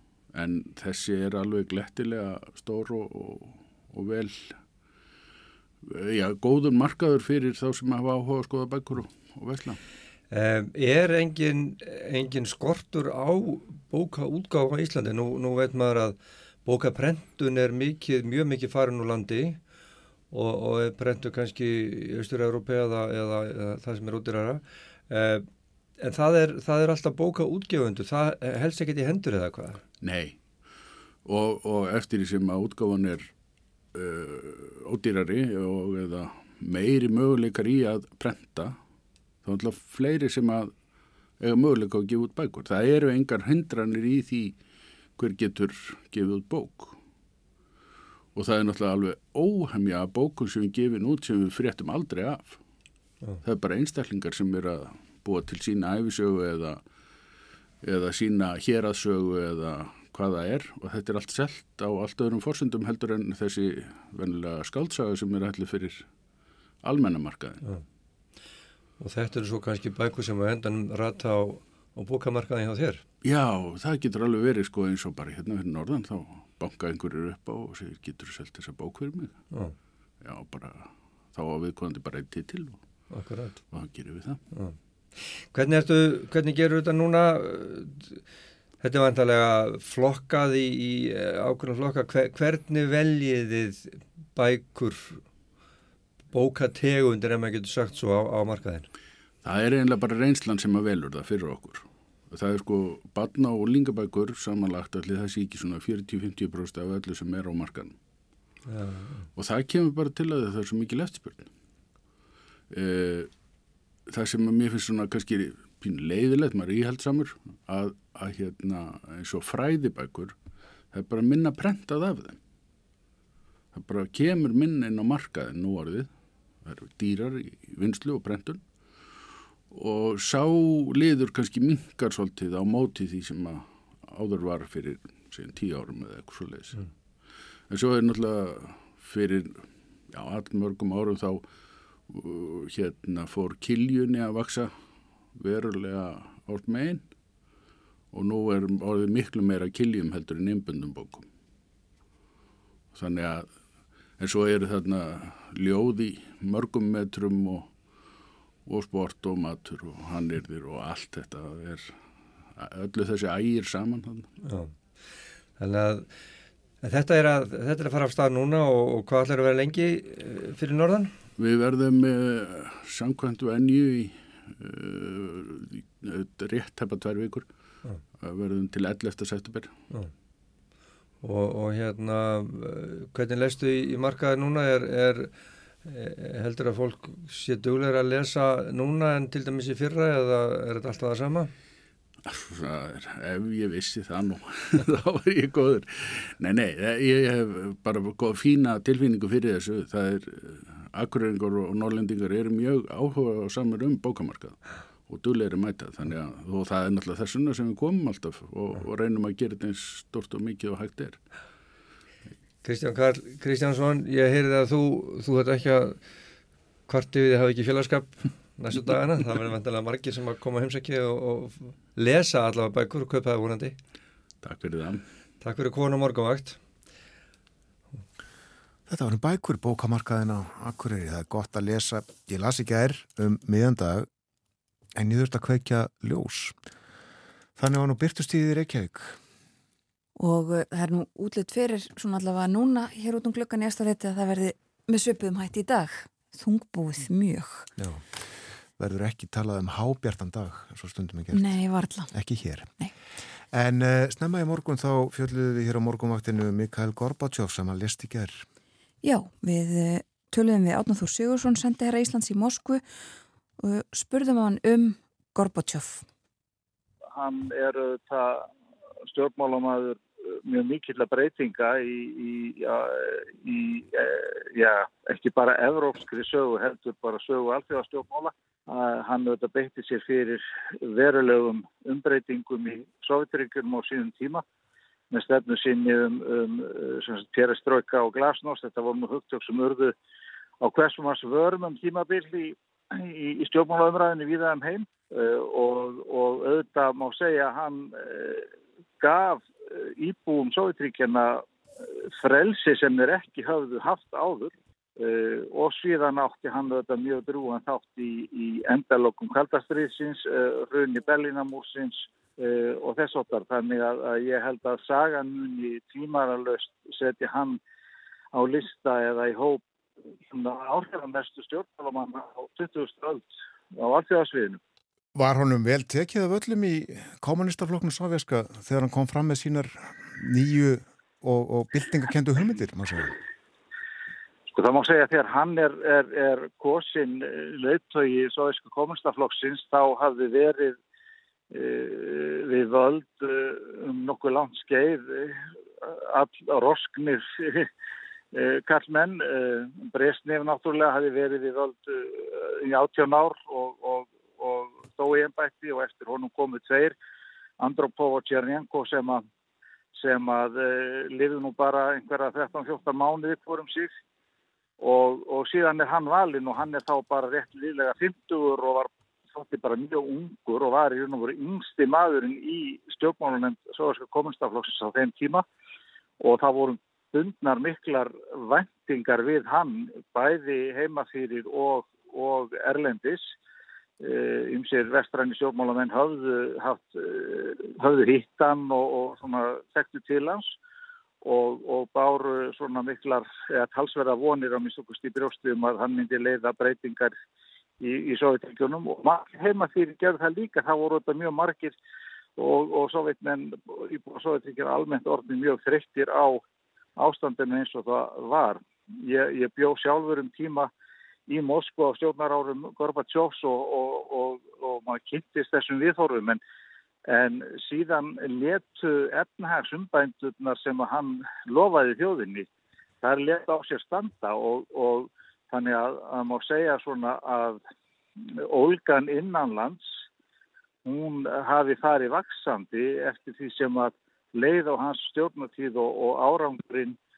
en þessi er alveg glettilega stór og, og, og vel já, góður markaður fyrir þá sem hafa áhuga að skoða bækur og, og vesla. Er engin, engin skortur á bókaútgáfa í Íslandi? Nú, nú veit maður að bókaprentun er mikið, mjög mikið farin úr landi og, og prentu kannski í Östur-Európa eða, eða, eða það sem er útiræra. En það er, það er alltaf bókaútgefundu, það helst ekki í hendur eða hvað? Nei, og, og eftir því sem að útgáfan er uh, ódýrari og eða meiri möguleikar í að prenta þá er alltaf fleiri sem að eiga möguleika að gefa út bækur. Það eru engar hindranir í því hver getur gefið út bók og það er náttúrulega alveg óhemja bókun sem við gefum út sem við fréttum aldrei af. Já. Það er bara einstaklingar sem er að búa til sína æfisögu eða, eða sína héraðsögu eða hvað það er og þetta er allt selt á allt öðrum forsendum heldur en þessi vennilega skaldsaga sem er allir fyrir almennamarkaðin. Já. Og þetta eru svo kannski bækur sem að endan rata á, á bókamarkaði hjá þér? Já, það getur alveg verið sko eins og bara hérna fyrir norðan þá banka einhverjur upp á og segir getur þú selt þessa bók fyrir mig? Já. Já, bara þá á viðkvæmandi bara einn titil og, og þá gerum við það. Já. Hvernig, ertu, hvernig gerur þetta núna? Þetta er vantarlega flokkað í, í ákveðna flokka. Hver, hvernig veljið þið bækur, bókategundir ef maður getur sagt svo á, á markaðin? Það er einlega bara reynslan sem að velur það fyrir okkur. Það er sko barna og lingabækur samanlagt allir það sé ekki svona 40-50% af öllu sem er á markanum. Já. Og það kemur bara til að það er svo mikið leftspurn. Eh, það sem að mér finnst svona kannski pínu leiðilegt, maður er íhaldsamur að, að hérna eins og fræðibækur það er bara minna prentað af þeim það bara kemur minna inn á markaðin nú orðið það eru dýrar í vinslu og prentun. Og sá liður kannski minkar svolítið á móti því sem að áður var fyrir segjum tíu árum eða eitthvað svo leiðis Mm. en svo er náttúrulega fyrir já, allmörgum árum þá uh, hérna fór kiljunni að vaksa verulega árt megin. Og nú er orðið miklu meira kiljum heldur en innbundum bókum. Þannig að en svo eru þarna ljóð í mörgum metrum og, og sport og matur og hannirðir og allt þetta er öllu þessi ægir saman. Já. Þannig að þetta er að, þetta er að fara af stað núna og, og hvað ætlar að vera lengi eh, fyrir norðan? Við verðum uh, samkvæmt venju í uh, rétt hefa tvær vikur Já. Verðum til 11. september Já. Og, og hérna, eh, hvernig lestu í, í markaði núna? Er, er, eh, heldur að fólk sé duglegur að lesa núna en til dæmis í fyrra eða er þetta alltaf það sama? Er, ef ég vissi það nú þá var ég góður nei, nei, ég hef bara góð fína tilfinningu fyrir þessu það er, akkureringar og norlendingar eru mjög áhuga og samar um bókamarkað og duglegri mæta þannig að og það er náttúrulega þessuna sem við komum alltaf og, og reynum að gera þetta eins stort og mikið og hægt er Kristján Karl Kristjánsson, ég heyrði að þú, þú þetta ekki að kvarti við hafa ekki félagskap næstu dagana, það verður vantilega margir sem að koma að heimsækja og, og lesa allavega bækur og kaupa það vonandi. Takk fyrir það. Takk fyrir konu morgunvakt. Þetta var um bækur bókamarkaðin á Akureyri. Það er gott að lesa. Ég las ekki ær um miðandag en ég þurfti að kveikja ljós. Þannig var nú byrtustíðið í Reykjavík. og uh, það er nú útlitt fyrir svona allavega núna hér út um klukkan í eftirleiti að það verði með söpuðum hætti í dag þungbúið mjög Já. Verður ekki talað um hábjartan dag, svo stundum gert. Nei, varla Ekki hér. Nei. En uh, snemma í morgun þá fjölluðum við hér á morgunvaktinu Mikael Gorbachev sem að lest í gerð. Já, við uh, töluðum við Átnáþúr Sigursson sendi herra Íslands í Moskvu og spurðum hann um Gorbachev hann er þetta stjórnmálamaður mjög mikill að breytinga í, í, já, í já, ekki bara evrópskri sögu heldur bara sögu alþjóðastjókmála hann auðvitað beitti sér fyrir verulegum umbreytingum í Sovjetríkjum á síðan tíma með stefnu sinni um, um pereströka og glasnóst. Þetta voru nú hugtök sem urðu á hversum hans vörum um tímabill í, í, í stjórnmálaumræðinu viða um heim uh, og, og auðvitað má segja að hann uh, gaf uh, íbúum Sovjetríkjana frelsi sem þeir ekki hafðu haft áður Uh, og síðan átti hann þetta mjög drúan þátt í, í endalokkum kaldastriðsins, uh, hrunni Berlínamúrsins uh, og þess áttar. Þannig að, að ég held að sagan muni tímaralöst setja hann á lista eða í hóp áhrifamestu stjórnmálamann á 20. öld á alltjóðasviðinu. Var honum vel tekið af öllum í kommunistaflokknu sovjaska þegar hann kom fram með sínar nýju og, og byltingakendu hugmyndir? Sko það má segja að þegar hann er, er, er kosin leittói Sovjísku kommunistaflokksins þá hafði verið e, við völd e, um nokkuð langt skeið e, all rosknir e, kallmenn. E, Bresnef náttúrulega hafi verið við völd e, í 18 ár og, og, og í ennbætti og eftir honum komuð tveir, Andropov og Tjernjenko sem að, að lifið nú bara einhverja 13-14 mánuði fórum sig Og, og síðan er hann valinn og hann er þá bara rétt liðlega 50 og var þótti bara mjög ungur og var í raun og voru yngsti maðurinn í stjórnmálunum Sovjerska komunstaflokksins á þeim tíma og það voru bundnar miklar vendingar við hann bæði heimafýrir og, og erlendis. Um sér vestræni stjórnmálamenn höfðu, haft, höfðu hittan og, og þekktu til hans Og, og báru svona miklar eða talsverða vonir á mistukust í brjóstum að hann myndi leiða breytingar í, í Sovjetíkjunum og heima fyrir gerð það líka, það voru þetta mjög margir og, og Sovjetmenn í Sovjetíkjunum almennt orðin mjög þreyttir á ástandinu eins og það var. Ég, ég bjó sjálfur um tíma í Moskva á stjórnarárum Gorbatsjófs og, og maður kynntist þessum viðhorfum en En síðan letu efnahagsumbændurnar sem hann lofaði þjóðinni, það er let á sér standa og, og þannig að það má segja svona að Olgan innanlands, hún hafi farið vaksandi eftir því sem að leið á hans stjórnatíð og, og árangurinn